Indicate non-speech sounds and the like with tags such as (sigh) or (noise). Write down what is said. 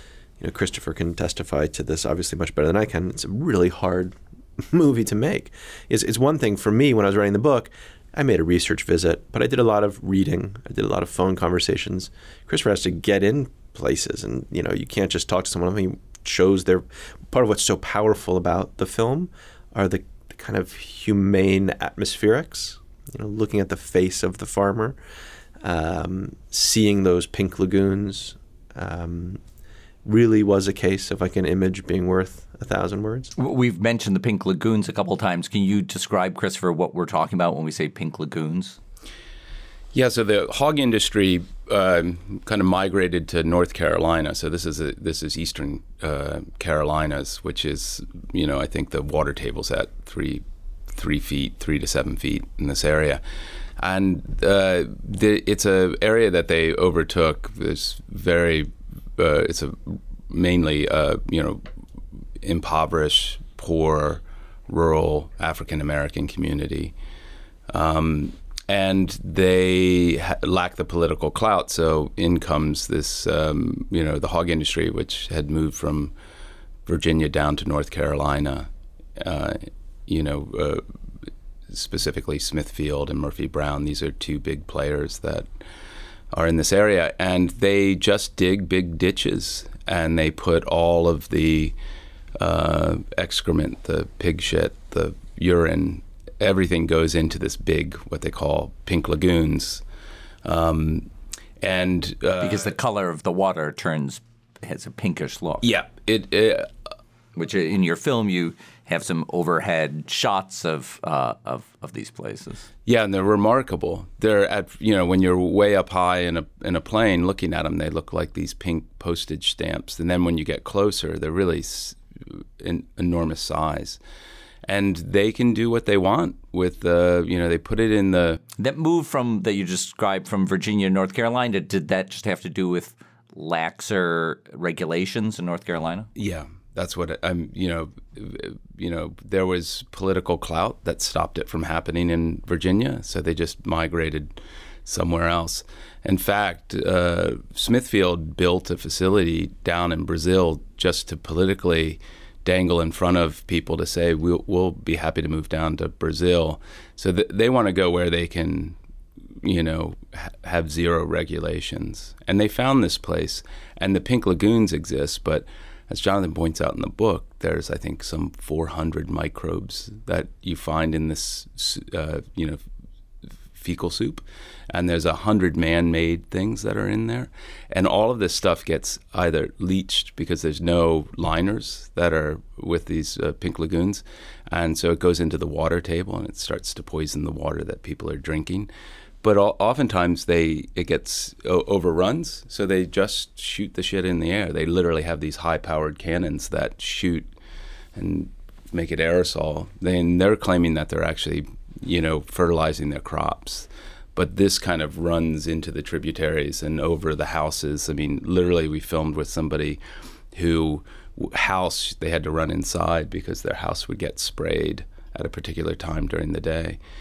you know Christopher can testify to this obviously much better than I can. It's a really hard (laughs) movie to make. It's, it's one thing for me when I was writing the book. I made a research visit, but I did a lot of reading. I did a lot of phone conversations. Christopher has to get in places, and you know, you can't just talk to someone. I mean, shows their part of what's so powerful about the film are the, the kind of humane atmospherics. You know, looking at the face of the farmer, um, seeing those pink lagoons, um, really was a case of like an image being worth a thousand words. We've mentioned the pink lagoons a couple of times. Can you describe, Christopher, what we're talking about when we say pink lagoons? Yeah, so the hog industry uh, kind of migrated to North Carolina. So this is a, this is Eastern uh, Carolinas, which is you know I think the water table's at three three feet, three to seven feet in this area, and uh, the, it's a area that they overtook. This very uh, it's a mainly uh, you know impoverished, poor, rural African American community. Um, and they ha- lack the political clout. So in comes this, um, you know, the hog industry, which had moved from Virginia down to North Carolina. Uh, you know, uh, specifically Smithfield and Murphy Brown. These are two big players that are in this area, and they just dig big ditches and they put all of the uh, excrement, the pig shit, the urine, everything goes into this big, what they call pink lagoons. Um, and uh, because the color of the water turns has a pinkish look. Yeah, it, it which in your film you have some overhead shots of uh, of of these places. Yeah, and they're remarkable. They're at you know when you're way up high in a in a plane looking at them, they look like these pink postage stamps, and then when you get closer, they're really enormous size. And they can do what they want with the, you know, they put it in the. That move from that you described from Virginia to North Carolina, did that just have to do with laxer regulations in North Carolina? Yeah, that's what I'm. You know, you know, there was political clout that stopped it from happening in Virginia, so they just migrated somewhere else. In fact, uh, Smithfield built a facility down in Brazil just to politically dangle in front of people to say we'll, we'll be happy to move down to Brazil. So th- they want to go where they can you know, ha- have zero regulations. And they found this place, and the pink lagoons exist, but as Jonathan points out in the book, there's I think some 400 microbes that you find in this, uh, you know, fecal soup, and there's a hundred man-made things that are in there, and all of this stuff gets either leached because there's no liners that are with these uh, pink lagoons, and so it goes into the water table and it starts to poison the water that people are drinking but oftentimes they it gets overruns, so they just shoot the shit in the air. They literally have these high-powered cannons that shoot and make it aerosol. Then they're claiming that they're actually, you know, fertilizing their crops. But this kind of runs into the tributaries and over the houses. I mean, literally, we filmed with somebody who house they had to run inside because their house would get sprayed at a particular time during the day.